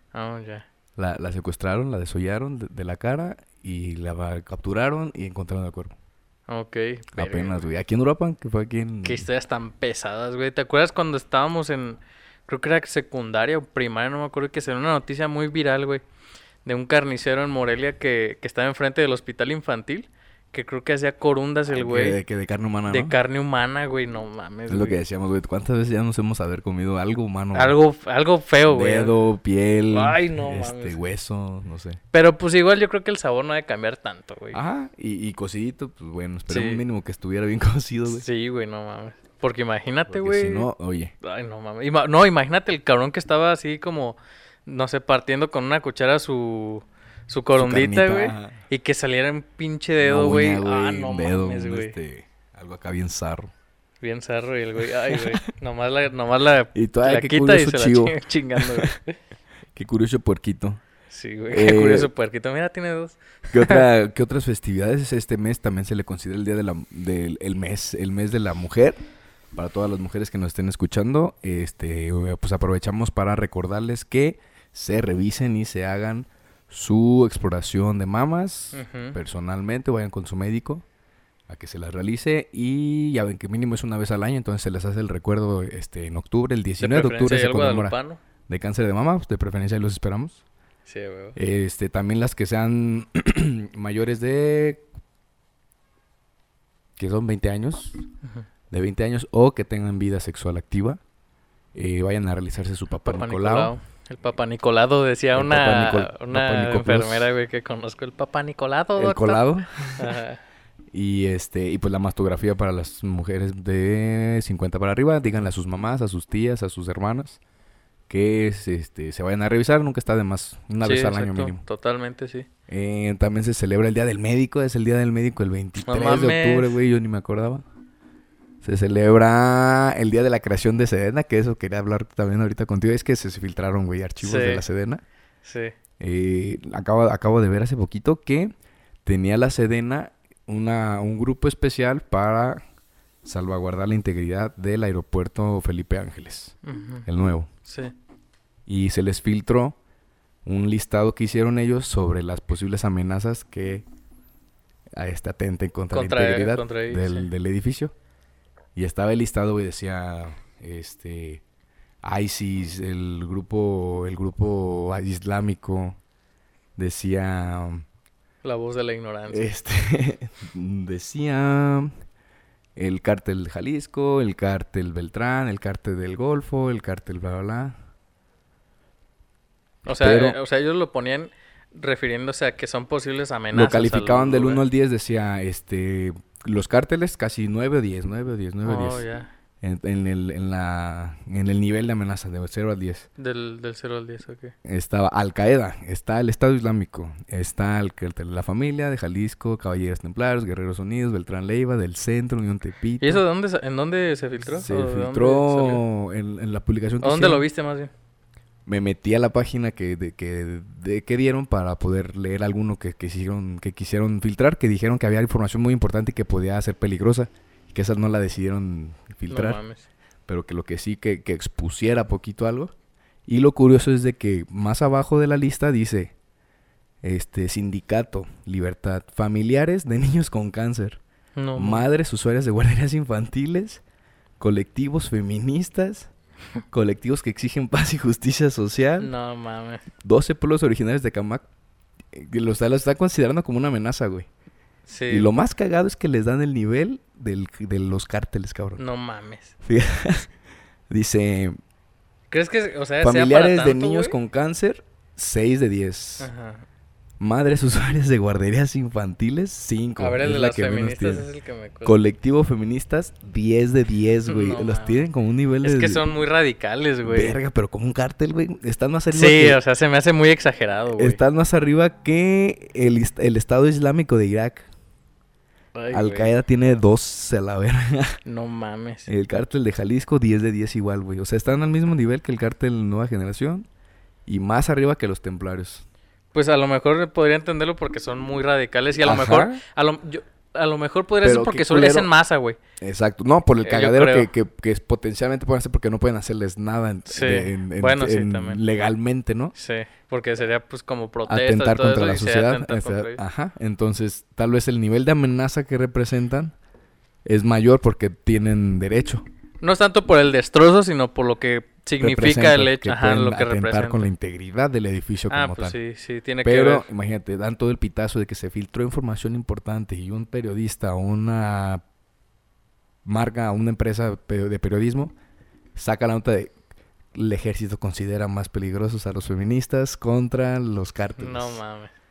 Ah, ya. La, la secuestraron, la desollaron de, de la cara y la va- capturaron y encontraron el cuerpo. Ok. verga. este Apenas, güey. Aquí en Europa, que fue aquí en... Qué historias tan pesadas, güey. ¿Te acuerdas cuando estábamos en, creo que era secundaria o primaria, no me acuerdo, que salió una noticia muy viral, güey, de un carnicero en Morelia que, que estaba enfrente del hospital infantil, que creo que hacía corundas que el güey de, que de carne humana, de ¿no? carne humana, güey, no mames. Es lo güey. que decíamos, güey. ¿Cuántas veces ya nos hemos haber comido algo humano? güey? Algo, algo feo, güey. Dedo, piel, Ay, no este, mames. hueso, no sé. Pero pues igual yo creo que el sabor no ha de cambiar tanto, güey. Ajá, y, y cocidito, pues bueno, esperemos Sí. mínimo que estuviera bien cocido, pues, güey. sí, güey, no mames. Porque Porque imagínate, güey. si no, oye, Ay, no mames. Ima- no, imagínate el cabrón que estaba así como, no sé, partiendo con una cuchara su, su corondita, carnita, güey. ajá. Y que saliera un pinche una dedo, güey. uña, Ah, güey, no un dedo, mames, un, güey. este, algo acá bien zarro. Bien zarro y el güey. Ay, güey. Nomás la, nomás la, Y todavía la qué quita y curioso se chivo. la chinga chingando, güey. Qué curioso puerquito. Sí, güey. Qué Eh, curioso puerquito. Mira, tiene dos. ¿Qué, otra, ¿Qué otras festividades este mes también se le considera el día de la, del el mes, el mes de la mujer? Para todas las mujeres que nos estén escuchando, este, eh, pues aprovechamos para recordarles que se revisen y se hagan su exploración de mamas Ujú. personalmente, vayan con su médico a que se las realice y ya ven que mínimo es una vez al año, entonces se les hace el recuerdo este, en octubre, el 19 de, octubre preferencia se el conmemora guadalupano. de cáncer de mama, pues, de preferencia ahí los esperamos. Sí, güey. Este, también las que sean mayores de... que son 20 años, Ujú. de 20 años o que tengan vida sexual activa, eh, vayan a realizarse su papá, Papá Nicolau. Nicolau. El papá Nicolado decía El una, Papá Nicol- una Papá Nicoplus. enfermera, güey, que conozco. El papá Nicolado, El doctor. colado Ajá. y este y pues la mastografía para las mujeres de 50 para arriba, díganle a sus mamás, a sus tías, a sus hermanas que es, este, se vayan a revisar, nunca está de más, una Sí, vez al año exacto, mínimo. Totalmente, sí. Eh, también se celebra el Día del Médico, es el Día del Médico el 23 de mames. octubre, güey, yo ni me acordaba. Se celebra el Día de la creación de Sedena, que eso quería hablar también ahorita contigo, es que se filtraron, güey, archivos Sí. de la Sedena. Sí. Eh, acabo, acabo de ver hace poquito que tenía la Sedena una, un grupo especial para salvaguardar la integridad del aeropuerto Felipe Ángeles, Ujú. el nuevo. Sí. Y se les filtró un listado que hicieron ellos sobre las posibles amenazas que a este atenten contra, Contra- la integridad contra ellos, del, sí. del edificio. Y estaba el listado y decía, este, ISIS, el grupo, el grupo islámico, decía... La voz de la ignorancia. Este, decía el cártel de Jalisco, el cártel Beltrán, el cártel del Golfo, el cártel bla bla bla. o, sea, pero- eh, o sea, ellos lo ponían refiriéndose a que son posibles Lo amenazas. calificaban del 1 1 al 10, decía este los cárteles casi 9 o 10, 9 o 10, 9 Oh, o 10. En, en el, en, la, en el nivel de amenaza, de 0 al 10. Del, del 0 al 10, ok. Estaba Al Qaeda, está el Estado Islámico, está el cártel de la familia, de Jalisco, Caballeros Templarios, Guerreros Unidos, Beltrán Leiva, del Centro, Unión Tepito. ¿Y eso de dónde, sa- en dónde se filtró? pues Se ¿O de dónde salió? filtró en, en la publicación que ¿O dónde hicieron. lo viste más bien? Me metí a la página que, de- que, de- que dieron para poder leer alguno que, que hicieron- que quisieron filtrar, que dijeron que había información muy importante y que podía ser peligrosa, y que esa no la decidieron No filtrar, mames. pero que lo que sí, que, que expusiera poquito algo. Y lo curioso es de que más abajo de la lista dice, este, sindicato, libertad, familiares de niños con cáncer. No. mames. madres usuarias de guarderías infantiles, colectivos feministas, colectivos que exigen paz y justicia social, No mames. 12 pueblos originarios de Camac. eh, Los los están considerando como una amenaza, güey. Sí. Y lo más cagado es que les dan el nivel del- de los cárteles, cabrón. No mames. Dice, ¿Crees que, o sea, sea para familiares de tanto, niños güey? con cáncer, 6 de 10. Ajá. Madres usuarias de guarderías infantiles, 5. A ver, el es de la las que menos feministas tiene. es el que me cuesta. Colectivo feministas, 10 de 10, güey. No los mames. tienen como un nivel Es de... que son muy radicales, güey. Verga, pero como un cártel, güey. Están más arriba Sí, que... o sea, se me hace muy exagerado, güey. están más arriba que el, ist- el Estado Islámico de Irak. Ay, Al güey. Qaeda tiene dos a la verga. No mames. El cártel de Jalisco, 10 de 10 igual, güey. O sea, están al mismo nivel que el cártel Nueva Generación. Y más arriba que los templarios. Pues a lo mejor podría entenderlo porque son muy radicales y a lo Ajá. mejor a lo, yo- a lo mejor podría Pero ser qué porque solo le culero. hacen masa, güey. Exacto. No, por el Eh, yo cagadero que, creo. que, que es- potencialmente pueden hacer porque no pueden hacerles nada en- Sí. de- en- en- Bueno, sí, en- también. legalmente, ¿no? Sí, porque sería pues como protesta y atentar todo contra eso la y sería sociedad. atentar este, contra ellos. ajá. Entonces, tal vez el nivel de amenaza que representan es mayor porque tienen derecho. No es tanto por el destrozo, sino por lo que significa Representan el hecho, ajá, pueden lo que atentar representa. con la integridad del edificio ah, como tal. pues sí, sí, tiene que Pero ver. imagínate, dan todo el pitazo de que se filtró información importante y un periodista o una marca, una empresa pe- de periodismo saca la nota de el ejército considera más peligrosos a los feministas contra los cárteles. No mames.